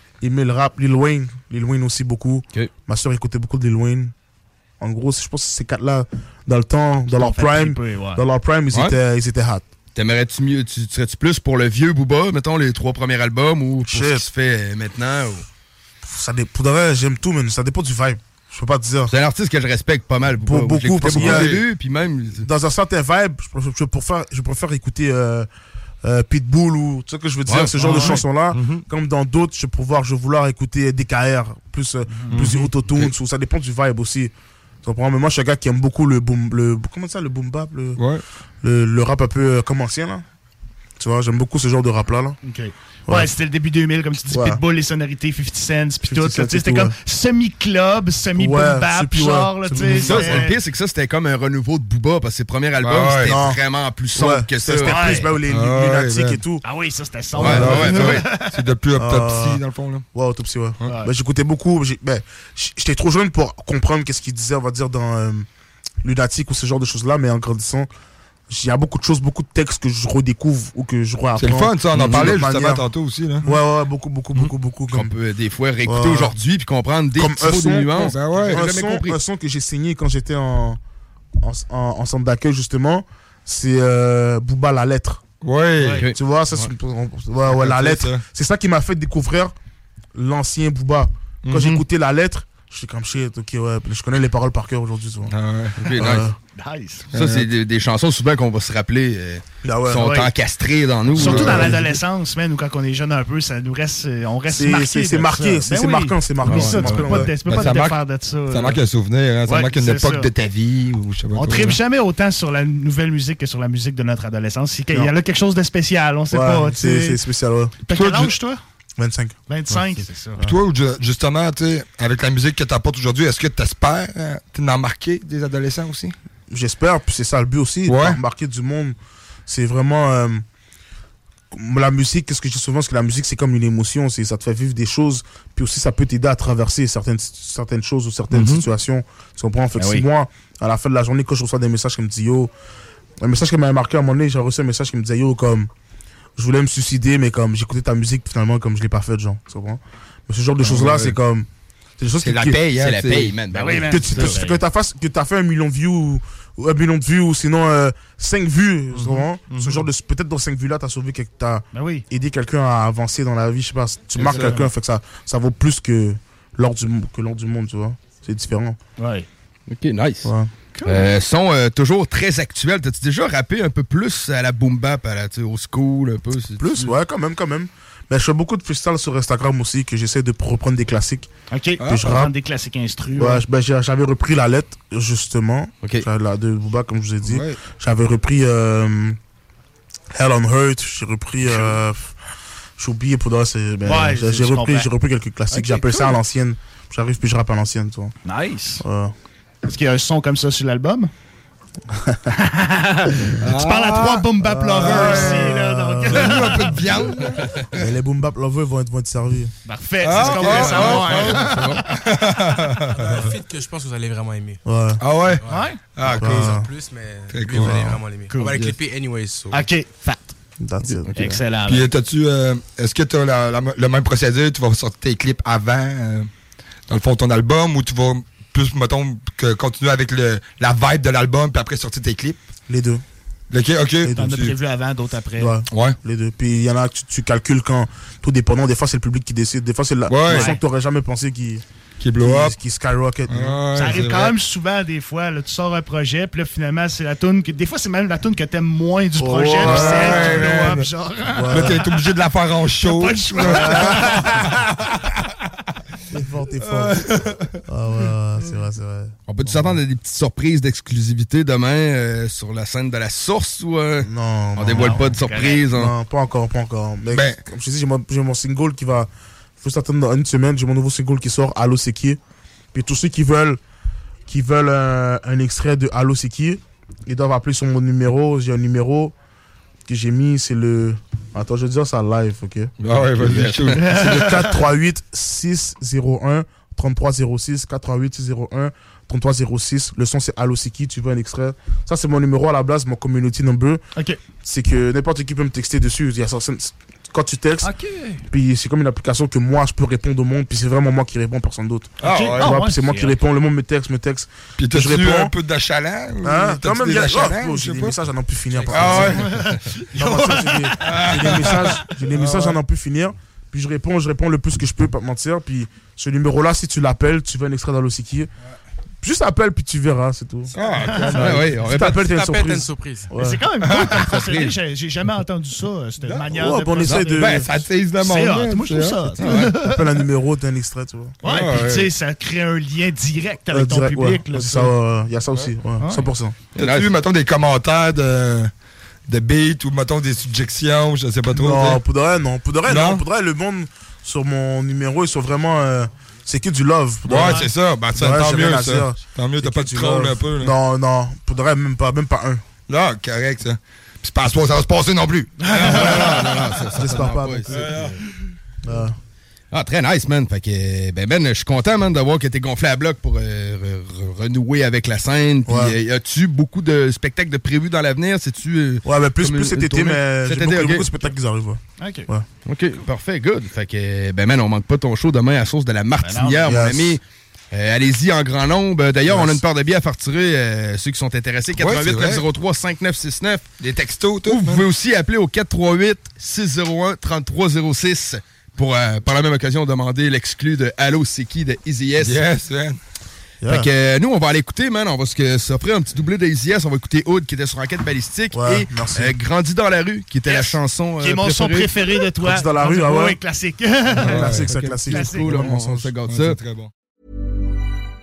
aimer le rap. Lil Wayne, Lil Wayne aussi beaucoup. Ma soeur écoutait beaucoup de Lil Wayne. En gros, je pense que ces quatre-là, dans le temps, dans leur fait prime, triper, ouais. dans leur prime, ils Ouais. étaient, ils étaient hot. T'aimerais-tu mieux, tu tu serais-tu plus pour le vieux Booba, mettons les trois premiers albums, ou pour ce Shit. qui se fait euh, maintenant ou... Ça dé- Pour de vrai, j'aime tout, mais ça dépend du vibe. Je peux pas te dire. C'est un artiste que je respecte pas mal, Booba. Pour Je beaucoup, l'écoutais parce qu'il beaucoup y a- au début, puis même. Dans un certain vibe, je préfère, je préfère, je préfère écouter euh, euh, Pitbull ou tu sais ce que je veux dire, Ouais. ce genre Ah de ouais. chansons-là. Comme dans d'autres, je vais pouvoir, je vais vouloir écouter DKR, plus, euh, Mm-hmm. plus du autotune, ou ça dépend du vibe aussi. Tu comprends? Mais moi, je suis un gars qui aime beaucoup le boom, le, comment ça, le boom bap, le, le, le rap un peu euh, comme ancien, là. Tu vois, j'aime beaucoup ce genre de rap-là, là. Ok. Ouais, Ouais. c'était le début 2000, comme tu dis, Ouais. Pitbull, les sonorités, 50 Cent, puis 50 tout. Cent là, tu sais, et C'était tout, comme ouais. semi-club, semi-boom-bap, genre, là, tu sais. Ça, c'est- le c'est- pire, c'est que ça, c'était comme un renouveau de Booba, parce que ses premiers albums, ouais. c'était Non. vraiment plus sombre Ouais, que ça. c'était plus, ben, les- les Ah ouais, lunatiques man. et tout. Ah oui, ça, c'était Ouais, sombre. ouais, là. ouais. C'est de plus autopsie, Ah. dans le fond, là. Ouais, autopsie, ouais. Ben, J'écoutais beaucoup. j'ai- ben, j- J'étais trop jeune pour comprendre qu'est-ce qu'il disait, on va dire, dans euh, Lunatic ou ce genre de choses-là, mais en grandissant, il y a beaucoup de choses, beaucoup de textes que je redécouvre ou que je reapprends. C'est le fun, ça, on en d'une parlait autre justement manière. tantôt aussi, là. Ouais, ouais, ouais, beaucoup, beaucoup, beaucoup, beaucoup. Qu'on Comme, peut euh, des fois réécouter Ouais. aujourd'hui, puis comprendre des comme petits mots de nuances. Ben un, J'ai un jamais son- compris. un son que j'ai saigné quand j'étais en, en, en- en centre d'accueil, justement, c'est euh, Booba La Lettre. Ouais. Tu vois, ça, c'est- on- ouais, ouais, la C'est lettre. ça. C'est ça qui m'a fait découvrir l'ancien Booba. Quand Mhm. j'écoutais la lettre, je suis comme shit, ok, ouais, je connais les paroles par cœur aujourd'hui. tu vois. Ah Ok, Ah, nice. Euh, Nice. Ça, c'est des, des chansons souvent qu'on va se rappeler, euh, Ah ouais. qui sont Ouais. encastrées dans nous. euh, Surtout là. dans l'adolescence, man, ou quand on est jeune un peu, ça nous reste, euh, on reste C'est- marqué. c'est- c'est de marqué, ça. c'est- Ben c'est oui. marquant, c'est marquant, C'est c'est ça, tu peux marquant, pas te ouais. tu peux Ben, pas te ça marque- défaire de ça. Ça là. marque un souvenir, hein, ça Ouais, marque une c'est époque ça. de ta vie. Ou je sais pas hein. On quoi, tripe là. jamais autant sur la nouvelle musique que sur la musique de notre adolescence. C'est qu'il y en a Non. quelque chose de spécial, on sait Ouais, pas. tu c'est sais. c'est spécial, ouais. T'as quel âge, toi 25. 25. c'est ça. Puis toi, ou ju- justement, tu sais, avec la musique que t'apportes aujourd'hui, est-ce que t'espères euh, d'en marquer des adolescents aussi? J'espère, puis c'est ça le but aussi, Ouais. de marquer du monde. C'est vraiment. euh, la musique, qu'est-ce que je dis souvent, c'est que la musique, c'est comme une émotion, c'est ça te fait vivre des choses, puis aussi ça peut t'aider à traverser certaines, certaines choses ou certaines Mhm. situations. Tu comprends? Fait que Ben si oui. moi, à la fin de la journée, quand je reçois des messages qui me disent yo, un message qui m'avait marqué à un moment donné, j'ai reçu un message qui me disait yo, comme je voulais me suicider, mais comme j'écoutais ta musique, puis finalement, comme je l'ai pas fait, genre, tu comprends? Mais ce genre de Ah, choses-là, ouais. c'est comme. C'est des choses C'est qui- la qui- paye, hein, C'est la c'est- paye, man. Ben oui, man. Que tu- C'est que- ça. que t'as fait, que t'as fait un million de vues ou, ou un million de vues ou sinon euh, cinq vues, tu comprends? Ce genre de, peut-être dans cinq vues là, t'as sauvé quelque, t'as Ben aidé quelqu'un à avancer dans la vie, je sais pas. Tu Bah C'est marques ça. quelqu'un, fait que ça, ça vaut plus que l'or du, mo- que l'or du monde, tu vois. C'est différent. Ouais. Ok, nice. Ouais. Euh, sont euh, toujours très actuels. T'as-tu déjà rappé un peu plus à la boom bap, à la, tu sais, au school, un peu? Plus, ouais, quand même, quand même. Mais je fais beaucoup de freestyle sur Instagram aussi, que j'essaie de reprendre des classiques. Ok, Que je ah, on va prendre rappe. des classiques instru. Ouais, ben, j'ai- j'avais repris la lettre, justement. J'avais La de Booba, comme je vous ai dit. J'avais repris euh, Hell on Hurt. J'ai repris. euh, j'ai oublié pour de vrai, c'est. ben, Ouais, j'ai- je- j'ai je repris, comprends. j'ai repris quelques classiques. Ok, J'appelle ça à cool. l'ancienne. J'arrive puis je rappe à l'ancienne, tu vois. hein. Nice. Ouais. Est-ce qu'il y a un son comme ça sur l'album? tu parles à Ah. trois boom bap lovers ici, là, donc... un peu de viande. Mais les boom bap lovers vont être, vont être servis. Parfait, c'est Ah, ce qu'on Ah, voulait savoir. hein. un feat que je pense que vous allez vraiment aimer. Ouais. Ah ouais? Ah, Ah, cool. cool. en plus, mais Très vous cool. allez vraiment l'aimer. Cool. On va la Yes. clipper anyways. so- fat. That's it. Ok. Excellent, Puis là. euh, t'as-tu, euh, est-ce que tu as le même procédé? Tu vas sortir tes clips avant, euh, dans le fond, ton album, ou tu vas plus, mettons, que continuer avec le, la vibe de l'album, puis après sortir tes clips? Les deux. Ok, ok. T'en as Tu- prévu avant, d'autres après. Ouais. Les deux. Puis il y en a que tu, tu calcules quand, tout dépendant, des fois c'est le public qui décide, des fois c'est la Ouais. le son Ouais. que t'aurais jamais pensé qui, qui blow up. qui skyrocket. Mmh, Ça arrive quand même souvent des fois, là, tu sors un projet, puis là finalement c'est la toune que. Des fois c'est même la toune que t'aimes moins du projet, Ouais, puis c'est elle qui blow man. up, genre. Là, t'es obligé de la faire en show. pas le choix. T'es fort, t'es fort. ah ouais, ouais, c'est vrai, c'est vrai. On peut-tu s'attendre à des petites surprises d'exclusivité demain euh, sur la scène de la source ou euh, on dévoile pas de surprise? hein? Non, pas encore, pas encore. Mais Ben. comme je te dis, j'ai mon, j'ai mon single qui va. Faut s'attendre dans une semaine, j'ai mon nouveau single qui sort, Allo c'est qui. Puis tous ceux qui veulent, qui veulent un, un extrait de Allo c'est qui, ils doivent appeler sur mon numéro. J'ai un numéro que j'ai mis, c'est le. Attends, je vais dire ça live, ok? hein? Ah ouais, vas-y, C'est shoot. le 438 601 3306 438 601 3306. Le son c'est Allo c'est qui, tu veux un extrait. Ça c'est mon numéro à la base, mon community number. Ok. C'est que n'importe qui peut me texter dessus. Il y a ça- quand tu textes, Ok. puis c'est comme une application que moi je peux répondre au monde, puis c'est vraiment moi qui réponds, personne d'autre. Ah, Tu ouais. vois, Ah, ouais, puis c'est moi c'est qui vrai. réponds, le monde me texte, me texte. Puis je t'as-tu réponds. un peu d'achalant? ou Hein, quand t'as-tu même, des il y a achalants, oh, je j'ai sais des pas? messages à n'en plus finir. par Ah contre. ouais? Non, mais ça, j'ai des- j'ai des messages, j'ai des Ah messages à ouais. n'en plus finir. Puis je réponds, je réponds le plus que je peux, pas te mentir. Puis ce numéro-là, si tu l'appelles, tu veux un extrait d'Allosiki. Juste appelle, puis tu verras, c'est tout. Ah, ouais, Ça arrive. ouais, on Si répète. t'appelles, t'as une Si t'appelles, surprise. t'as une surprise. Ouais. Mais c'est quand même cool comme procédé, Surprise. j'ai j'ai jamais entendu ça, euh, cette manière Ouais, de. bon, on essaie de. Ben, Ben, procéder. C'est hot, moi je trouve ça. Ouais. Appelle un numéro, t'as un extrait, tu vois. Ouais, puis tu sais, ça crée un lien direct avec Euh, ton direct, public. ouais. là, C'est tu ça, sais. ouais, il y a ça aussi, ouais, 100%. T'as-tu, eu, mettons, des commentaires de, de beat ou, mettons, des suggestions? Je sais pas trop. Non, t'sais. pour de vrai, non. Pour de vrai, non. Non? Pour de vrai, le monde sur mon numéro, ils sont vraiment. euh, c'est que du love. pour de Ouais, vrai. c'est ça. Ben, Pour ça, de vrai, tant j'ai mieux, rien à ça. dire. Tant mieux, C'est t'as que pas de du troll love. un peu, là. Non, non. Pour de vrai, même pas, même pas un. Là, correct, ça. Puis c'est pas à soi, ça va se passer non plus. Non, non, non, non, ça- ça- J'espère pas. Ouais, mais- Ouais. Ah, très nice, man. Fait que, euh, ben, ben, je suis content, man, de voir que t'es gonflé à bloc pour euh, re- re- renouer avec la scène. Puis, Ouais. euh, as-tu beaucoup de spectacles de prévus dans l'avenir? C'est-tu. euh, Ouais, mais plus, comme plus une- cet une été, tournée? mais j'ai Cet beaucoup, été, ok. beaucoup de spectacles qui arrivent. ouais. Ok. Ouais. OK, parfait, good. Fait que, euh, ben, man, on manque pas ton show demain à sauce de la martinière, Ben non. mon Yes. ami. Euh, Allez-y en grand nombre. D'ailleurs, Yes. on a une part de billets à faire tirer euh, ceux qui sont intéressés. Ouais, c'est 88 vrai. 903 5969. Des textos, tout. Ou vous pouvez aussi appeler au 438 601 3306 pour, euh, par la même occasion, demander l'exclu de Allo C'est qui de Easy Yes. Yes, man. Fait que euh, nous, on va aller écouter, man. On va se que- s'offrir un petit doublé de Easy Yes. On va écouter Hood qui était sur Enquête Balistique Ouais, et merci. euh, Grandi dans la rue qui était la chanson. Qui est euh, mon son préféré de toi. Grandi dans la rue, ah ouais. Oui, classique. Ouais, Classique, ça, ok. classique. Classique. Cool, Ouais, on s'en on se garde ça.